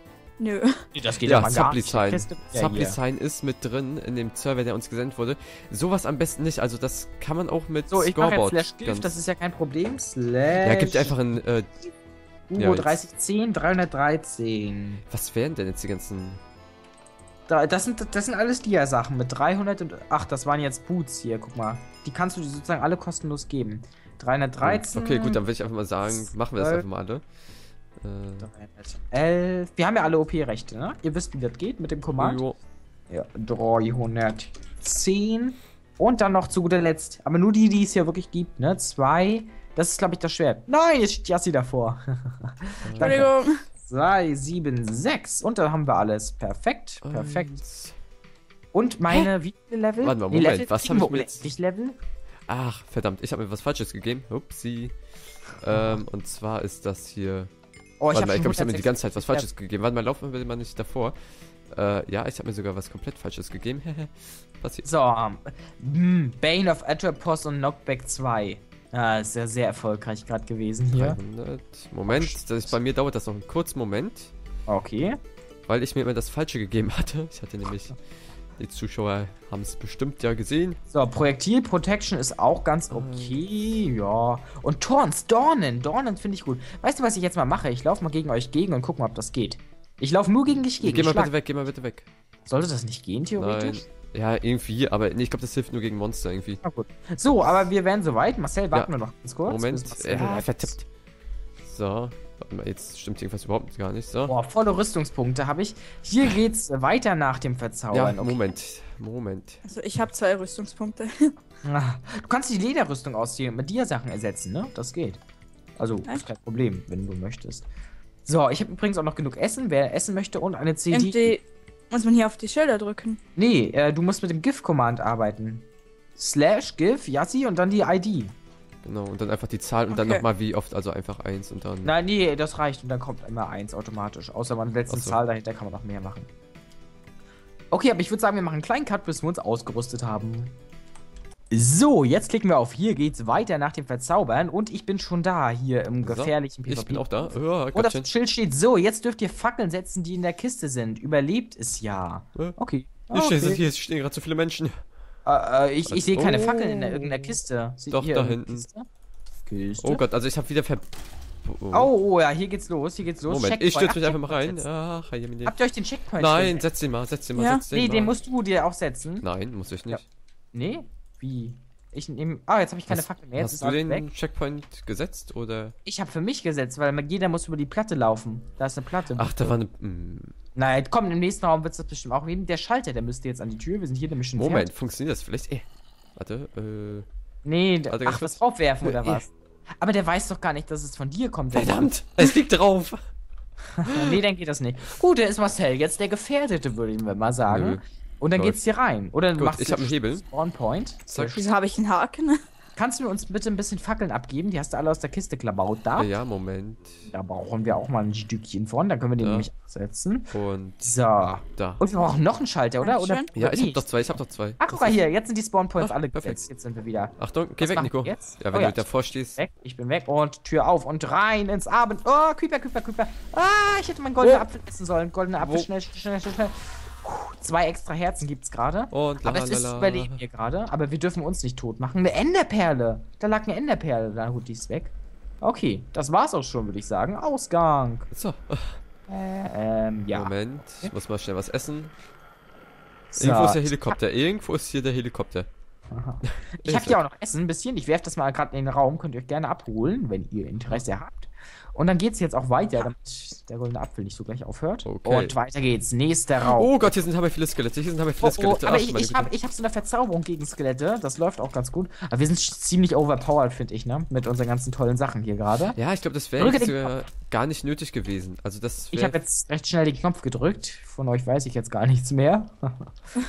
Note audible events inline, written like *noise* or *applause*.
Nö. Nee, das Ja. Sign. Kiste- Ja, Supply hier. Sign ist mit drin in dem Server, der uns gesendet wurde. Sowas am besten nicht, also das kann man auch mit So, ich mache jetzt Scoreboard Slash Gift, das ist ja kein Problem. Slash. Ja, gibt einfach ein, äh, Ugo ja, jetzt- 3010, 313. was wären denn jetzt die ganzen... Da, das, sind, das sind alles Dia-Sachen mit 300 und. Ach, das waren jetzt Boots hier, guck mal. Die kannst du dir sozusagen alle kostenlos geben. 313. Okay, gut, dann würde ich einfach mal sagen, machen wir das einfach mal alle. Äh, 311. Wir haben ja alle OP-Rechte, ne? Ihr wisst, wie das geht mit dem Command. jo. Ja, 310. Und dann noch zu guter Letzt, aber nur die, die es hier wirklich gibt, ne? Zwei. Das ist, glaube ich, das Schwert. Nein, jetzt steht Yassi davor. Entschuldigung. *laughs* 2, 7, 6. Und dann haben wir alles. Perfekt, perfekt. Eins. Und meine, wie viele Level? Warte mal, Moment, Level was kriegen hab ich wir mir jetzt- unendlich Level? Ach, verdammt, ich habe mir was Falsches gegeben. Upsi. Ähm, und zwar ist das hier... Oh, Warte mal, ich glaube, ich habe mir die ganze Zeit was 176 Falsches gegeben. Warte mal, laufen wir mal nicht davor. Äh, ja, ich habe mir sogar was komplett Falsches gegeben. *laughs* Passiert. So, ähm, hm, Bane of Atropos und Knockback 2. Ah, ist ja sehr erfolgreich gerade gewesen hier. 300. Moment, das, bei mir dauert das noch einen kurzen Moment, Okay. weil ich mir immer das Falsche gegeben hatte. Ich hatte nämlich, die Zuschauer haben es bestimmt ja gesehen. So, Projektil Protection ist auch ganz okay, ja. Und Torns, Dornen, Dornen finde ich gut. Weißt du, was ich jetzt mal mache? Ich laufe mal gegen euch gegen und guck mal, ob das geht. Ich laufe nur gegen dich gegen. Geh mal schlag- bitte weg, geh mal bitte weg. Sollte das nicht gehen, Nein. Ja, irgendwie, aber nee, ich glaube, das hilft nur gegen Monster irgendwie. Na gut. So, aber wir werden soweit. Marcel, warten Ja. wir noch ganz kurz. Moment. Ja, ist. vertippt. So. Warte mal, jetzt stimmt irgendwas überhaupt gar nicht. So. Boah, volle Rüstungspunkte habe ich. Hier geht's weiter nach dem Ja, Verzaubern. okay. Moment. Moment. Also ich habe zwei Rüstungspunkte. *laughs* Du kannst die Lederrüstung ausziehen und mit dir Sachen ersetzen, ne? Das geht. Also, ist Echt? kein Problem, wenn du möchtest. So, ich habe übrigens auch noch genug Essen, wer essen möchte und eine CD. Irgendwie muss man hier auf die Schilder drücken. Nee, äh, du musst mit dem GIF-Command arbeiten. Slash GIF, Yassi und dann die ID. Genau, und dann einfach die Zahl und dann Okay. nochmal wie oft, also einfach eins und dann. Nein, nee, das reicht und dann kommt immer eins automatisch. Außer man Ach so. Zahl dahinter, kann man noch mehr machen. Okay, aber ich würde sagen, wir machen einen kleinen Cut, bis wir uns ausgerüstet haben. So, jetzt klicken wir auf hier geht's weiter nach dem Verzaubern und ich bin schon da, hier im gefährlichen PvP. Ich bin auch da. Ja, Und das Gottchen. Schild steht so, jetzt dürft ihr Fackeln setzen, die in der Kiste sind. Überlebt es ja. Okay. Hier stehen, okay. hier stehen gerade so viele Menschen. Äh, äh, ich ich sehe keine Oh. Fackeln in der, irgendeiner Kiste. Seht Doch, da hinten. Kiste? Kiste? Oh Gott, also ich habe wieder ver. Oh, oh, ja, hier geht's los, hier geht's los. Moment, ich Checkpoint. stürze mich Ach, einfach mal rein. Ach, ja. Habt ihr euch den Checkpoint Nein, setz den mal, setz den mal, Ja. setz den Nee, mal. den musst du dir auch setzen. Nein, muss ich nicht. Nee? Wie? Ich nehme. Ah, jetzt habe ich keine Hast, Fackel mehr. Jetzt hast du den weg. Checkpoint gesetzt oder? Ich habe für mich gesetzt, weil jeder muss über die Platte laufen. Da ist eine Platte. Ach, da war eine. mm, Nein, komm, im nächsten Raum wird es das bestimmt auch geben. Der Schalter, der müsste jetzt an die Tür. Wir sind hier nämlich schon Moment, fertig. funktioniert das vielleicht? Eh. Warte, äh. Nee, Warte, ach, was draufwerfen oder Äh, was? Aber der weiß doch gar nicht, dass es von dir kommt. Verdammt! Es liegt drauf! *laughs* nee, dann geht das nicht. Gut, der ist Marcel jetzt der Gefährdete, würde ich mal sagen. Nö. Und dann Läuft. geht's hier rein. Oder du Gut, machst ich hier hab einen Hebel. Spawn Point. Zack. Wieso habe ich einen Haken? *laughs* Kannst du uns bitte ein bisschen Fackeln abgeben? Die hast du alle aus der Kiste klabaut da. Ja, ja, Moment. Da brauchen wir auch mal ein Stückchen von. Dann können wir den Ja. nämlich absetzen. Und So. da. Und wir brauchen noch einen Schalter, oder? oder. Ja, ich hab nicht? doch zwei, ich hab doch zwei. Ach, guck mal hier. Jetzt sind die Spawn Points Ach, alle perfekt. gesetzt. Jetzt sind wir wieder Achtung, geh Was weg, Nico. jetzt? Ja, wenn Oh ja. du davor stehst. weg. Ich bin weg. Und Tür auf und rein ins Abend. Oh, Creeper, Creeper, Creeper. Ah, ich hätte meinen goldenen Wo? Apfel essen sollen. Goldener Apfel. Wo? Schnell, schnell, schnell, schnell. Zwei extra Herzen gibt's gerade. Aber es ist. Überleben hier gerade. Aber wir dürfen uns nicht tot machen. Eine Enderperle. Da lag eine Enderperle. Na gut, die ist weg. Okay, das war's auch schon, würde ich sagen. Ausgang. So, Äh, ähm, ja. Moment. Ich muss mal schnell was essen. So. Irgendwo ist der Helikopter. Irgendwo ist hier der Helikopter. Aha. *laughs* Ich habe hier auch noch Essen ein bisschen. Ich werfe das mal gerade in den Raum. Könnt ihr euch gerne abholen, wenn ihr Interesse habt. Und dann geht's jetzt auch weiter, damit der goldene Apfel nicht so gleich aufhört. Okay. Und weiter geht's. Nächster Raum. Oh Gott, hier sind aber viele Skelette. Hier sind aber viele Oh, oh, Skelette. aber Ach, ich, ich habe ich hab so eine Verzauberung gegen Skelette. Das läuft auch ganz gut. Aber wir sind ziemlich overpowered, finde ich, ne? Mit unseren ganzen tollen Sachen hier gerade. Ja, ich glaube, das wäre gar nicht nötig gewesen. Also das Ich habe jetzt recht schnell den Knopf gedrückt. Von euch weiß ich jetzt gar nichts mehr.